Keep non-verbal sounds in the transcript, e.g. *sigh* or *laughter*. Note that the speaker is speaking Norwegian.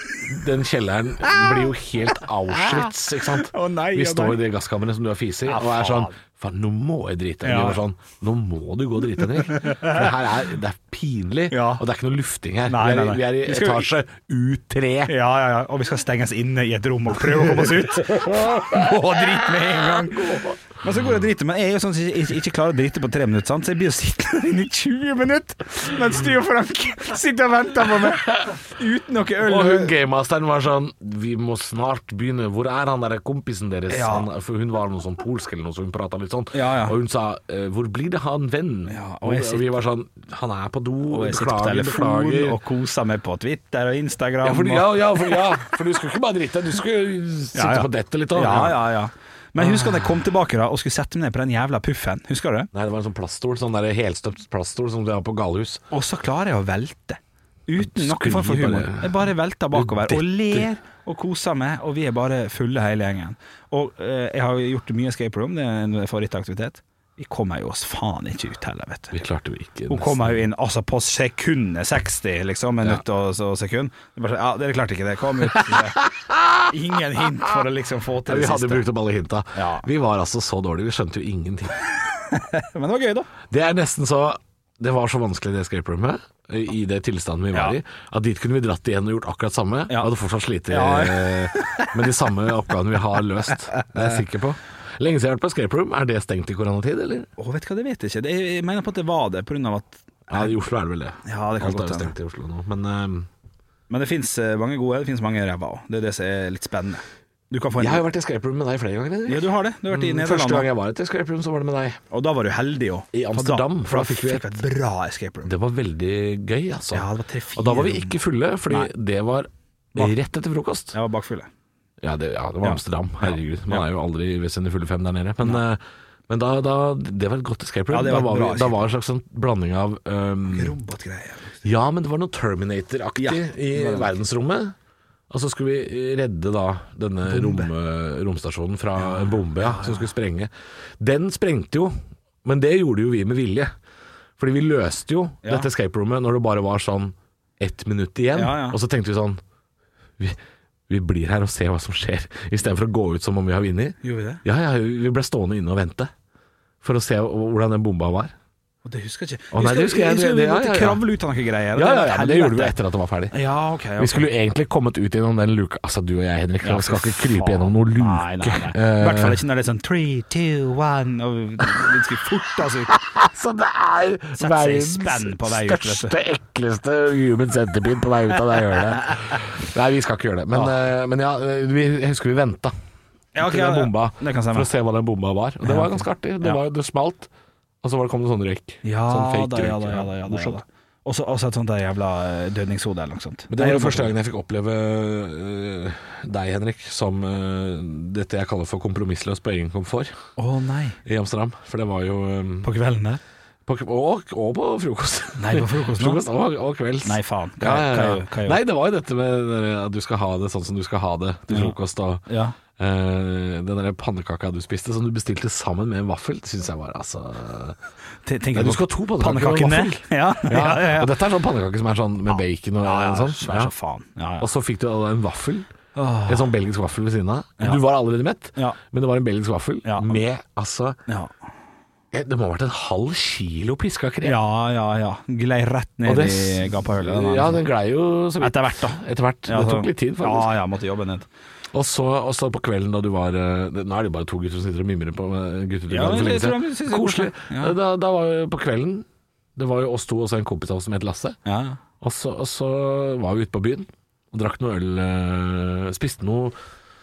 Den kjelleren blir jo helt Auschwitz, ikke sant? Ah. Å nei, Vi å nei. står i det gasskammeret som du har fise i, Ja, og er sånn faen. Faen, nå må jeg drite. Ja. Ja. Var sånn, nå må du gå og drite, Henrik. For det her er, det er pinlig, Ja. og det er ikke noe lufting her. Nei, vi, er, nei, nei. i- vi er i Vi skal jo- etasje U3. Ja, ja, ja. Og vi skal stenges inne i et rom og prøve å komme oss *laughs* ut. Gå og drite med en gang. Men så går jeg og driter, men jeg er jo sånn som ikke, ikke klarer å drite på tre minutter, sant? så jeg blir jo sittende der *laughs* inne i 20 minutter mens du og Frank *laughs* sitter og venter på meg uten noe øl. Og hun gamemasteren var sånn Vi må snart begynne. Hvor er han der kompisen deres? Ja. Han, for hun var noe sånn polsk eller noe, så hun prata litt sånn. Ja, ja. Og hun sa eh, 'Hvor blir det av en venn?' Ja, og og, jeg sitter- vi var sånn 'Han er på do. Og jeg sitter på Beklager, telefon beklager'. og koser meg på Twitter og Instagram. Ja, for, og- ja, ja, for, ja, for du skulle ikke bare drite, du *laughs* skulle sitte Ja, ja. på dette litt Ah. òg. Ja, ja, ja. Men husker han jeg kom tilbake da og skulle sette meg ned på den jævla puffen, husker du? Nei, det var en sånn plaststol, sånn der helstøpt plaststol som de har på galehus. Og så klarer jeg å velte. Uten noen Skli form for humor. bare. Jeg bare velter bakover og Du ler detter. og koser meg, og vi er bare fulle hele gjengen. Og eh, jeg har jo gjort mye escape room, det er en favorittaktivitet. Vi kommer jo oss faen ikke ut heller, vet du. Vi klarte jo ikke Hun kommer jo inn altså på sekundet 60, liksom. Minutt og, og sekund. Det er bare, sånn, ja, dere klarte ikke det. Kom ut. *laughs* Ingen hint for å liksom få Ja, til vi det hadde siste. brukt opp alle hinta. Ja. Vi var altså så dårlige, vi skjønte jo ingenting. Men det var gøy, da. Det er nesten så Det var så vanskelig det escape roomet i det tilstanden vi var Ja. i, at dit kunne vi dratt igjen og gjort akkurat samme. Ja. Og hadde fortsatt slitt Ja. eh, *laughs* med de samme oppgavene vi har løst. Det er jeg sikker på. Lenge siden jeg har vært på escape room. Er det stengt i koronatid, eller? Å, vet du hva, det vet jeg ikke. Det, jeg mener på at det var det, på grunn av at Ja, I Oslo er det vel det. Ja, det kan godt Alt er jo hende. stengt i Oslo nå. Men eh, Men det fins mange gode, det fins mange ræva òg. Det er det som er litt spennende. Du kan få en jeg har jo vært i escape room med deg flere ganger. Henrik. Ja, du har det. Du har vært i Mm, Første gang Nederland, jeg var i et escape room, så var det med deg. og da var du heldig òg. I Amsterdam, For da fikk vi et bra escape room. Det var veldig gøy, altså. Ja, det var tre-fire og da var vi ikke fulle, fordi det var Hva? rett etter frokost. Jeg var bakfulle. Ja, det, ja, det var Ja. Amsterdam. Herregud. Man Ja. er jo aldri ved sine fulle fem der nede. Men, eh, men da, da Det var et godt escape room. Ja, det da, var var et bra vi, da var det en slags sånn blanding av um, Robotgreier. Ja, men det var noe Terminator-aktig Ja, i det var det. verdensrommet. Og så skulle vi redde da denne rom, romstasjonen fra en bombe ja, som skulle sprenge. Den sprengte jo, men det gjorde jo vi med vilje. Fordi vi løste jo Ja. dette escape rommet når det bare var sånn ett minutt igjen. Ja, ja. Og så tenkte vi sånn vi, vi blir her og ser hva som skjer, istedenfor å gå ut som om vi har vunnet. Gjorde vi det? Ja, ja, vi ble stående inne og vente for å se hvordan den bomba var. Og det husker jeg ikke. Å, nei, det husker jeg. husker vi Det- ja, måtte ja, ja. kravle ut av noen greier. Ja, ja, ja, men det gjorde vi Helvete. etter at det var ferdig. Ja, ok. ok. Vi skulle jo egentlig kommet ut gjennom den luka Altså du og jeg, Henrik, Ja, vi skal for ikke krype faen. gjennom noen luke. Nei, nei, nei. I hvert fall ikke når det er sånn three, two, one, og vi skulle forte *laughs* oss ut. Altså, det er seg i verdens spenn på vei ut, vet du. største, ekleste human centipede på vei ut av det *laughs* hjørnet. Nei, vi skal ikke gjøre det. Men ja, men ja eh, vi, jeg husker vi venta Ja, ok, til den ja, ja. bomba Det kan stemme. for å se hva den bomba var. Og det var ganske artig. Det, Ja. var, det smalt, og så var det kom det sånn røyk. Ja sånn fake da, ja røyk. da, ja da. Ja, da, ja, Morsomt. da. Og så et sånt der jævla eh, dødningshode eller noe sånt. Men det Nei, var jo første gangen jeg fikk oppleve øh, deg, Henrik, som øh, dette jeg kaller for kompromissløs på egen komfort Å nei. i Amsterdam. For det var jo øh, På kvelden der? På, og, og på frokost. Nei, på frokosten frokost og, og kvelds. Nei, faen. Hva, Ja, ja, hva, ja. hva, hva, Nei, det var jo dette med det der at du skal ha det sånn som du skal ha det til Ja. frokost. Og ja. eh, den der pannekaka du spiste som du bestilte sammen med en vaffel, det syns jeg var altså Te- Tenker Nei, du skal ha to pannekaker og pannekakene. en vaffel. *laughs* Ja, ja, ja. ja. Ah, Og dette er sånn pannekake som er sånn med bacon og, ja, sånn. svær Ja. som faen. Ja, ja. Og så fikk du da en vaffel. Åh. En sånn belgisk vaffel ved siden av. Ja. Du var allerede mett, Ja. men det var en belgisk vaffel Ja. med altså Ja. Eh, Det må ha vært en halv kilo piska krem. Ja, ja, ja. Glei rett ned Og det- i gapahullet. den her. Ja, den glei jo så vidt. Etter hvert, da. Etter hvert. Ja, det så- tok litt tid, faktisk. Ja, ja, måtte jobbe ned. Og, så, og så på kvelden da du var eh, det- Nå er det jo bare to gutter som sitter og mimrer på med guttetur. Ja, for men lenge jeg tror siden. de synes det er Koselig. koselig. Ja. Da, da var jo på kvelden Det var jo oss to og så en kompis av oss som het Lasse. Ja, ja. Og så, og så var vi ute på byen og drakk noe øl. eh, Spiste noe